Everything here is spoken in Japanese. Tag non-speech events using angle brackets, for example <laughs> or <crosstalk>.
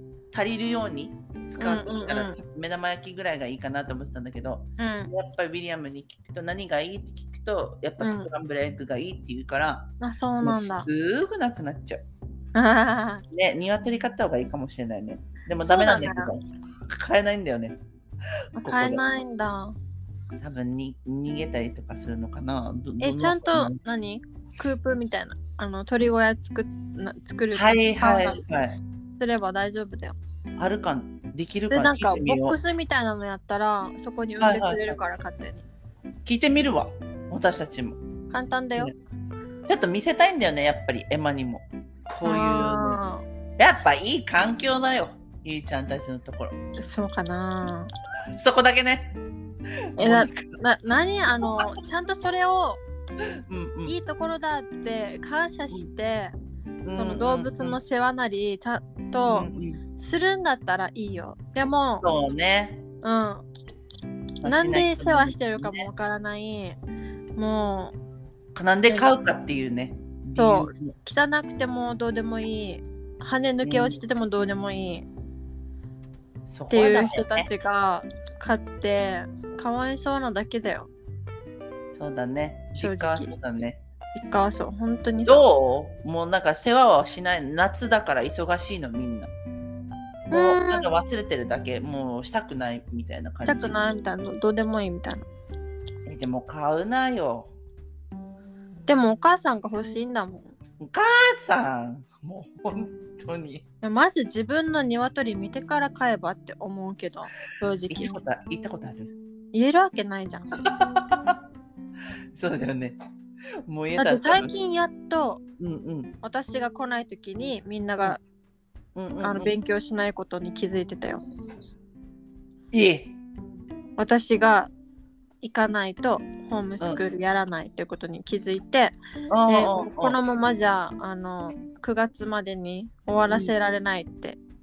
足りるように使うとしたうんうらん目玉焼きぐらいがいいかなと思ってたんだけどうんやっぱりウィリアムに聞くと何がいいって聞くとやっぱスクランブルエッグがいいって言うから、あそうもうなんだすぐなくなっちゃう <laughs> あーね、鶏買った方がいいかもしれないね。でもダメなんだけそど、買えないんだよね。こ買えないんだ。多分に逃げたりとかするのかな。どえ、ちゃん。どとな何クープみたいな。あの鳥小屋作っな作るはいはいあはい。すれば大丈夫だよ。あるかん、できるでかなん聞かいてみボッよクスみたいなのやったらそこに産んでくれるから勝手に。う。聞いてみるわ。私たちも。簡単だよ。ちょっと見せたいんだよね、やっぱり、エマにも。こういうの。あやっぱいい環境だよ、ゆいちゃんたちのところ。ーそうかな。そこだけね。えだな何あ <laughs> のちゃんとそれをうんうんいいところだって感謝して、うんその動物の世話なりちゃんうんとうんうんするんだったらいいよ。でも、そうね。うん、なんで世話してるかもわからない。もうなんで買うかっていうね。そう理由。汚くてもどうでもいい。羽抜け落ちててもどうでもいい。そっこてはだよいうね人た。ちがかつてかわいそうなだけだよ。そうだね。正直実家はそうだね。一家はそう、本当にそう。どうもうなんか世話はしない。夏だから忙しいの、みんな。もううんなんか忘れてるだけ。もうしたくないみたいな痛感じ。くないみたいな、どうでもいいみたいな。えでも買うなよ。でもお母さんが欲しいんだもん。いお母さん、もう本当に。やまず自分の鶏見てから飼えばって思うけど、正行直った。ことあ行ったことある言えるわけないじゃん。だそうだよね。もう家って最、近やっとうんうん私が来ない時にみんながうんうんうん、あの勉強しないことに気づいてたよ。いい私が行かないとホームスクールやらないっていうことに気づいて、あでああこのままじゃあの9月までに終わらせられないって、